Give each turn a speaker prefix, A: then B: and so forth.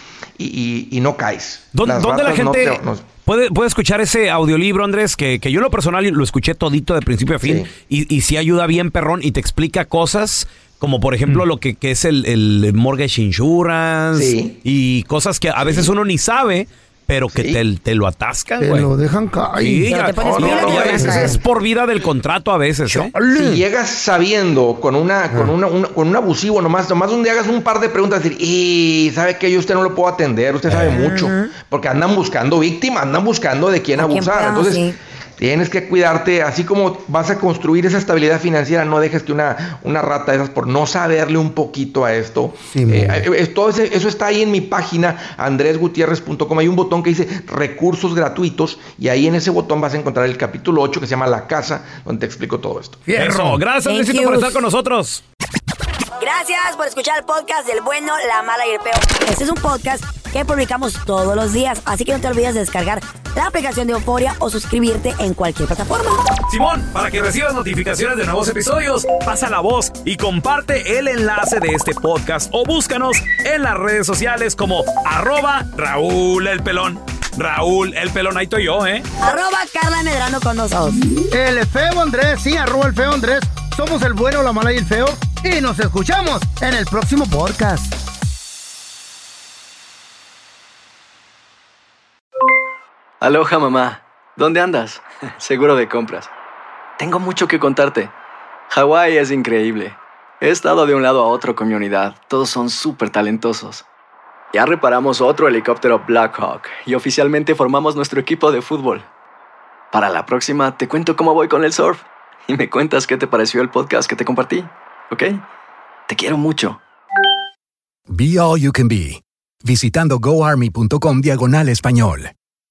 A: y, y- y no caes.
B: ¿Dó-
A: Las
B: ¿Dónde la
A: ratas no
B: gente
A: te- no-
B: puede, puede escuchar ese audiolibro, Andrés? Que, que yo en lo personal lo escuché todito de principio a fin y, y sí ayuda bien, perrón, y te explica cosas como, por
A: Mm.
B: ejemplo, lo que, que es el, el mortgage insurance y cosas que a veces uno ni sabe, pero que te, te lo atascan,
C: Te
B: güey.
C: lo dejan caer.
B: Sí, ya- no, no,
C: que
B: y a
C: ya
B: veces
C: ves.
B: es por vida del contrato a veces, ¿eh?
A: Si llegas sabiendo con
D: Ah.
A: una, con una, una- con un abusivo nomás, nomás donde hagas un par de preguntas, decir, y sabe que yo a usted no lo puedo atender, usted
D: Ah.
A: sabe mucho, porque andan buscando víctimas, andan buscando de quién
D: ¿A quién
A: abusar.
D: pegamos?
A: Entonces,
D: Sí.
A: tienes que cuidarte, así como vas a construir esa estabilidad financiera, no dejes que una, una rata de esas por no saberle un poquito a esto. eh, es- todo ese- eso está ahí en mi página, andresgutierrez.com. Hay un botón que dice recursos gratuitos, y ahí en ese botón vas a encontrar el capítulo 8 que se llama La Casa, donde te explico todo esto.
B: Eso, gracias,
D: Thank
B: Andresito,
D: you.
B: por estar con nosotros.
D: Gracias por escuchar el podcast del bueno, la mala y el peor. Este es un podcast que publicamos todos los días, así que no te olvides de descargar la aplicación de Euforia o suscribirte en cualquier plataforma.
B: Simón, para que recibas notificaciones de nuevos episodios, pasa la voz y comparte el enlace de este podcast o búscanos en las redes sociales como arroba Raúl el Pelón. Raúl el Pelón, ahí estoy yo, ¿eh?
D: Arroba Carla Medrano con nosotros.
C: El feo Andrés, sí, arroba el feo Andrés. Somos el bueno, la mala y el feo. Y nos escuchamos en el próximo podcast.
E: Aloha mamá, ¿dónde andas? Seguro de compras. Tengo mucho que contarte. Hawái es increíble. He estado de un lado a otro con mi unidad. Todos son súper talentosos. Ya reparamos otro helicóptero Blackhawk y oficialmente formamos nuestro equipo de fútbol. Para la próxima te cuento cómo voy con el surf y me cuentas qué te pareció el podcast que te compartí, ¿ok? Te quiero mucho.
F: Be All You Can Be, visitando goarmy.com diagonal español.